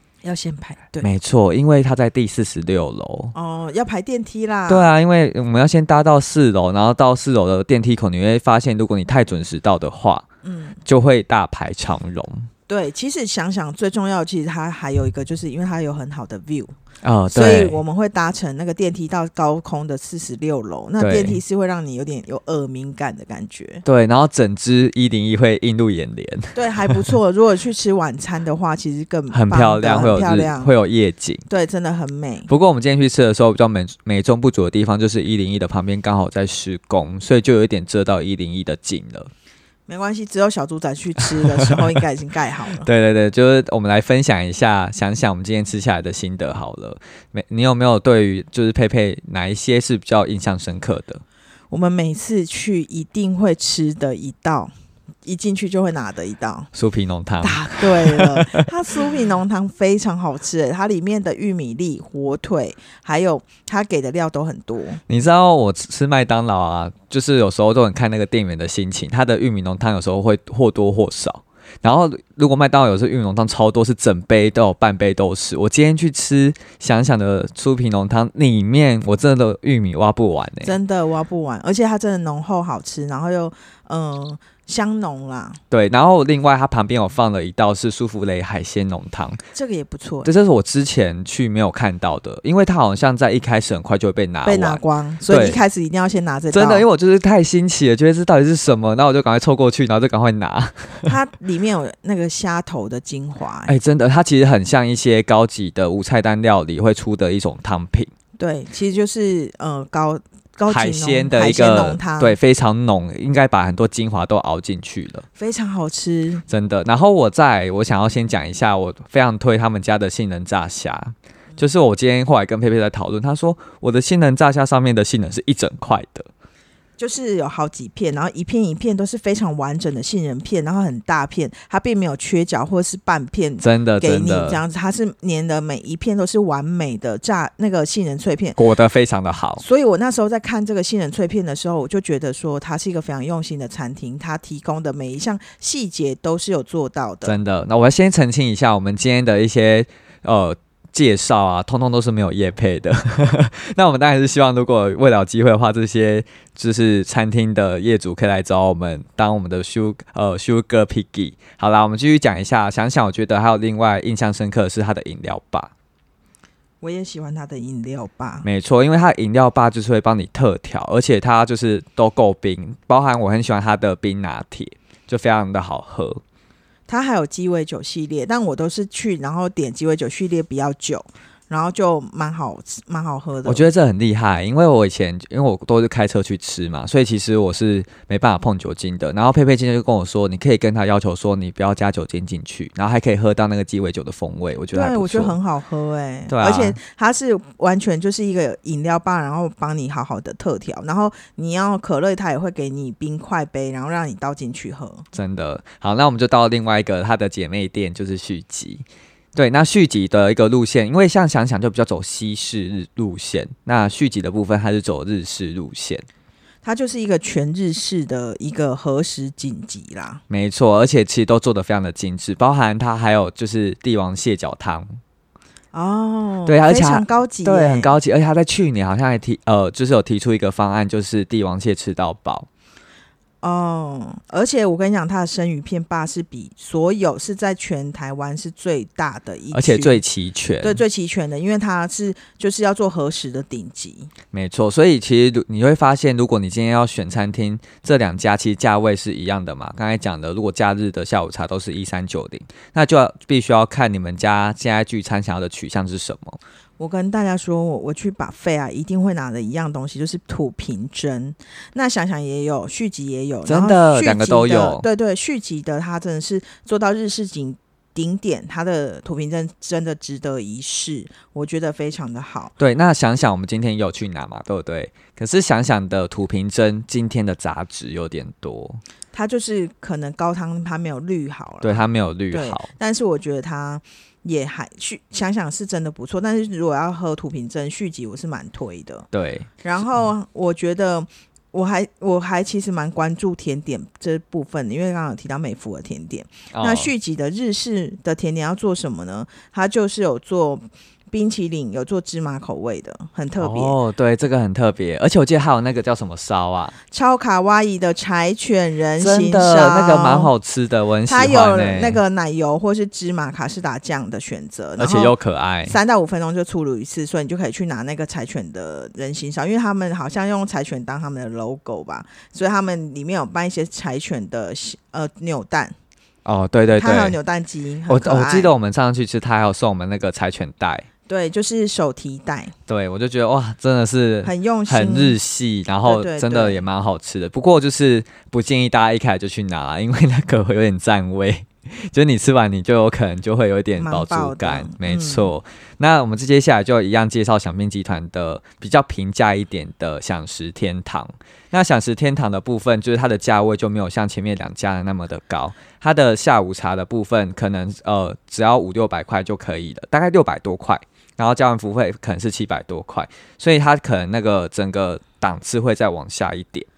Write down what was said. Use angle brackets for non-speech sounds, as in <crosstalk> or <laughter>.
要先排队没错，因为它在第四十六楼。哦，要排电梯啦。对啊，因为我们要先搭到四楼，然后到四楼的电梯口，你会发现，如果你太准时到的话，嗯，就会大排长龙。对，其实想想最重要的，其实它还有一个，就是因为它有很好的 view，哦，所以对，我们会搭乘那个电梯到高空的四十六楼。那对电梯是会让你有点有耳敏感的感觉，对，然后整支一零一会映入眼帘，对，还不错。 <laughs> 如果去吃晚餐的话，其实更很棒漂的亮，会很有漂日亮，会有夜景。对，真的很美。不过我们今天去吃的时候，比较美美中不足的地方就是一零一的旁边刚好在施工，所以就有一点遮到一零一的景了。没关系，只有小猪仔去吃的时候，应该已经盖好 <laughs> 了。 <laughs> 对对对，就是我们来分享一下，想想我们今天吃下来的心得好了。没，你有没有对于就是佩佩哪一些是比较印象深刻的？我们每次去一定会吃的一道，一进去就会拿的一道。酥皮浓汤，答对了，它酥皮浓汤非常好吃诶，它里面的玉米粒、火腿，还有它给的料都很多。你知道我吃吃麦当劳啊，就是有时候都很看那个店员的心情，他的玉米浓汤有时候会或多或少。然后如果麦当劳有时候玉米浓汤超多，是整杯都有，半杯都是。我今天去吃想想的酥皮浓汤，里面我真的玉米挖不完欸呢、真的挖不完，而且它真的浓厚好吃，然后又嗯、呃香浓啦，对，然后另外它旁边有放了一道是舒芙蕾海鲜浓汤，这个也不错，这这是我之前去没有看到的，因为它好像在一开始很快就会被拿欸被完。拿光，所以对一开始一定要先拿这道。真的，因为我就是太新奇了，觉得这到底是什么，那我就赶快凑过去，然后就赶快拿。它里面有那个虾头的精华、欸哎、真的，它其实很像一些高级的无菜单料理会出的一种汤品，对，其实就是呃高高级海浓鲜的海一鲜个浓汤，对，，非常浓，应该把很多精华都熬进去了，非常好吃。真的。然后我在我想要先讲一下，我非常推他们家的杏仁炸嗯虾。就是我今天后来跟佩佩在讨论，他说我的杏仁炸虾上面的杏仁是一整块的，就是有好几片，然后一片一片都是非常完整的杏仁片，然后很大片，它并没有缺角或者是半片真的给真你的这样子，它是粘的每一片都是完美的炸那个杏仁脆片。裹得非常的好。所以我那时候在看这个杏仁脆片的时候，我就觉得说它是一个非常用心的餐厅，它提供的每一项细节都是有做到的。真的，那我要先澄清一下，我们今天的一些呃介绍啊，通通都是没有业配的。 <laughs> 那我们当然是希望，如果未了有机会的话，这些就是餐厅的业主可以来找我们当我们的 sug 呃 sugar piggy。好啦，我们继续讲一下，想想我觉得还有另外印象深刻的是它的饮料吧，我也喜欢它的饮料吧，没错，因为它的饮料吧就是会帮你特调，而且它就是都够冰，包含我很喜欢它的冰拿铁，就非常的好喝。它还有鸡尾酒系列，但我都是去然后点鸡尾酒系列比较久，然后就蛮好吃蛮好喝的。我觉得这很厉害，因为我以前因为我都是开车去吃嘛，所以其实我是没办法碰酒精的。然后佩佩今天就跟我说，你可以跟他要求说你不要加酒精进去，然后还可以喝到那个鸡尾酒的风味，我觉得还对，不我觉得错。很好喝哎、对啊而且它是完全就是一个饮料吧，然后帮你好好的特调，然后你要可乐，它也会给你冰块杯，然后让你倒进去喝。真的好，那我们就到另外一个它的姐妹店，就是续集。对，那续集的一个路线，因为像想想就比较走西式日路线，那续集的部分它是走日式路线。它就是一个全日式的一个和食锦集啦。没错，而且其实都做的非常的精致，包含它还有就是帝王蟹脚汤，哦，对而且非它常高级、对，很。高级，而且他在去年好像还提呃，就是有提出一个方案，就是帝王蟹吃到饱。哦，而且我跟你讲，它的生鱼片吧是比所有是在全台湾是最大的一区，而且最齐全，对最齐全的，因为它是就是要做和食的顶级。没错。所以其实如你会发现，如果你今天要选餐厅，这两家其实价位是一样的嘛。刚才讲的，如果假日的下午茶都是一三九零，那就要必须要看你们家现在聚餐想要的取向是什么。我跟大家说，我我去把费啊，一定会拿的一样东西就是土瓶针。那想想也有，续集也有，真的然后续集两个都有对对，续集的它真的是做到日式景顶点，它的土瓶针真的值得一试，我觉得非常的好。对，那想想我们今天有去哪嘛，对不对？可是想想的土瓶针今天的杂质有点多，它就是可能高汤它没有滤好了，对，它没有滤对好。但是我觉得它。也还续想想是真的不错，但是如果要喝土瓶针续集，我是蛮推的。对，然后我觉得我还我还其实蛮关注甜点这部分的，因为刚刚有提到美孚的甜点。那哦续集的日式的甜点要做什么呢？它就是有做冰淇淋有做芝麻口味的，很特别。哦，对，这个很特别，而且我记得还有那个叫什么烧啊，超卡哇伊的柴犬人真形的烧，那个蛮。好吃的，我很喜它欢、有欸。那，个奶油或是芝麻卡士达酱的选择，而且又可爱。三到五分钟就出炉一次，所以你就可以去拿那个柴犬的人形烧，因为他们好像用柴犬当他们的 logo 吧，所以他们里面有办一些柴犬的呃扭蛋，哦，对对它还有对，扭蛋机，很我可爱我记得我们上次去吃，他还有送我们那个柴犬袋，对，就是手提袋，对我就觉得哇，真的是很用心，很日系，然后对对真的对也蛮好吃的。不过就是不建议大家一开始就去拿，因为那个会有点占位，就是你吃完你就有可能就会有一点饱蛮足饱的感嗯。没错，那我们接下来就一样介绍享宾集团的比较平价一点的享食天堂。那享食天堂的部分，就是它的价位就没有像前面两家的那么的高，它的下午茶的部分可能呃只要五六百块就可以了，大概六百多块。然后加完服务费可能是七百多块，所以它可能那个整个档次会再往下一点。